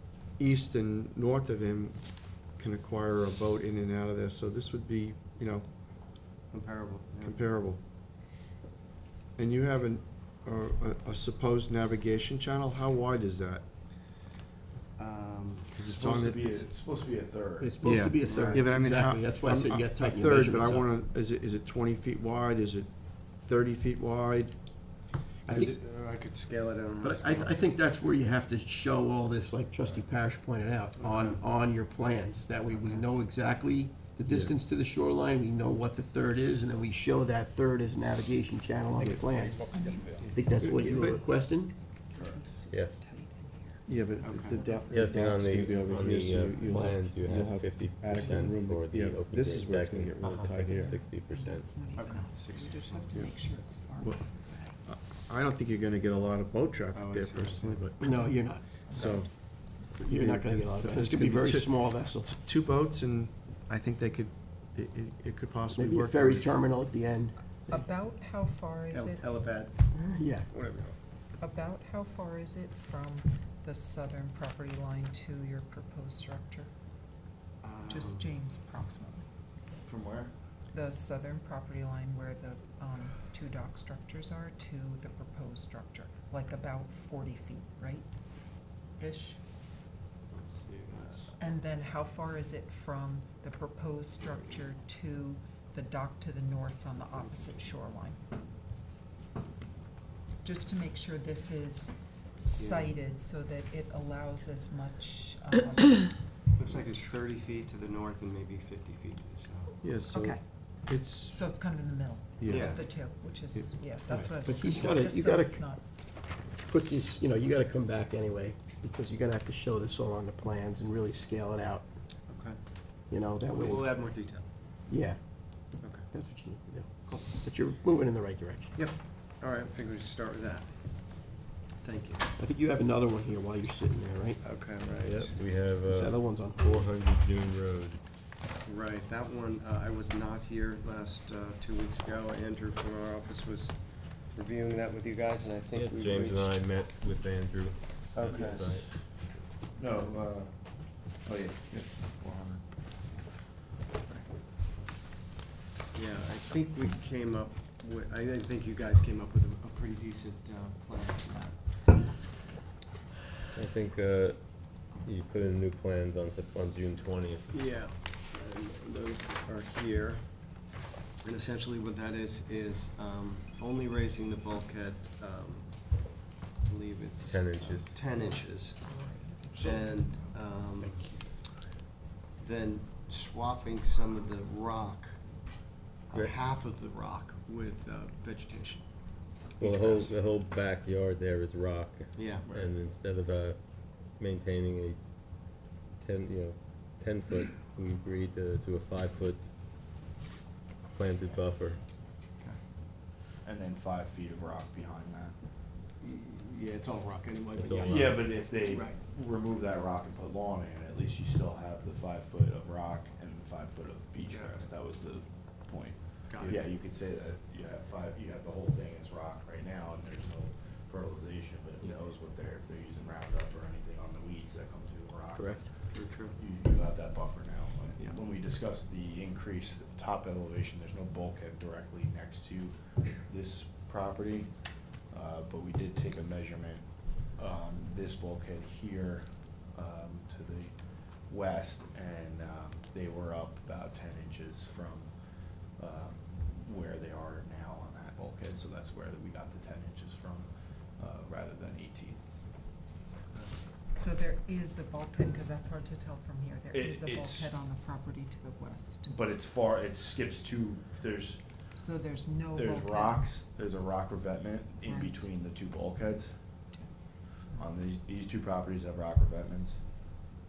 east and north of him can acquire a boat in and out of there, so this would be, you know, do. Comparable. yeah. comparable. And you have an, or a- a supposed navigation channel, how wide is that? Um, 'Cause it's on supposed to the- be, it's supposed to be a third. It's supposed to be a Yeah. third. Yeah, but I mean, how- Exactly, that's why I said you I'm- gotta tighten a your third, but I measurements up. wanna, is it, is it twenty feet wide, is it thirty feet wide? I is think- it- uh, I could scale it on. But I, I think that's where you have to show all this, like trustee Parish pointed out, on, on your plans. That way we know exactly the distance to the shoreline, we know what the third is, and then we show that third as navigation channel on the plan. I think that's what you were requesting? Yes, Yeah, but it's- the depth. the other thing on it's gonna be the, over on here, so the uh, you'll have- plans, you you'll have have fifty adequate room to- percent for yeah, the open this is grade Uh-huh. where it's deck gonna get and really I tight think it's here. sixty percent. You just have to make sure it's far Well, enough I don't think you're gonna get a lot of boat traffic Oh, I there see. personally, but, No, you're not. so. You're not gonna get a lot of, it's gonna be very two- small vessels. Two boats and I think they could, it, it- it could possibly Maybe work. a ferry terminal at the end. About how far is Hel- it, Helipad, Yeah. whatever. about how far is it from the southern property line to your proposed structure? Just Um, James approximately. From where? The southern property line where the, um, two dock structures are to the proposed structure, like about forty feet, right? Ish. let's see, that's- And then how far is it from the proposed structure to the dock to the north on the opposite shoreline? Just to make sure this is cited so that it allows as much, um, Looks like it's thirty feet to the north and maybe fifty feet to the south. Yeah, so okay, it's, so it's kind of in the middle yeah, Yeah. of the two, which is, yeah, that's what I was But looking he's for, gotta- you just so gotta- it's not, put these, you know, you gotta come back anyway, because you're gonna have to show this all on the plans and really scale it out, Okay. you know, that We'll way, add more detail. yeah, Okay. that's what you need to do. Cool. But you're moving in the right direction. Yep. All right, I figured we should start with that. Thank you. I think you have another one here while you're sitting there, right? Okay, right. Yep, we have, This uh, other one's on. four hundred Dune Road. Right, that one, uh, I was not here last, uh, two weeks ago. Andrew from our office was reviewing that with you guys, and I think we James and reached- I met with Andrew. at the Okay. site. No, uh, oh yeah, four hundred. Yeah, I think we came up with, I I think you guys came up with a a pretty decent, uh, plan for that. I think, uh, you put in new plans on, Sep- on June twentieth. Yeah, and those are here. And essentially what that is, is um, only raising the bulkhead, um, I believe it's. 10 inches. uh, Ten inches. And um, then swapping some of the rock, uh, Right. half of the rock with uh, vegetation. Well, the whole, the whole backyard there is rock, Yeah, and instead of, uh, maintaining a ten, you know, ten foot, we agreed to, to a five foot planted buffer. And then five feet of rock behind that. yeah, it's all rock anyway, It's but all yeah. rock. Yeah, but if they Right. remove that rock and put lawn in, at least you still have the five foot of rock and the five foot of beach Yeah. grass, that was the point. Got it. Yeah, you could say that you have five, you have the whole thing is rock right now, and there's no fertilization, but who knows what they're, if they're using Roundup or anything on the weeds that come through the rock. True, true. You, you have that buffer now. When- Yeah. When we discuss the increase at the top elevation, there's no bulkhead directly next to this property. Uh, but we did take a measurement, um, this bulkhead here, um, to the west, and, um, they were up about ten inches from, um, where they are now on that bulkhead, so that's where we got the ten inches from, uh, rather than eighteen. so there is a bulkhead, because that's hard to tell from here, there It- is a it's- bulkhead on the property to the west. But it's far, it skips two, there's, So there's no bulkhead. There's rocks, there's a rock revetment in Right. between the two bulkheads. On these, these two properties have rock revetments.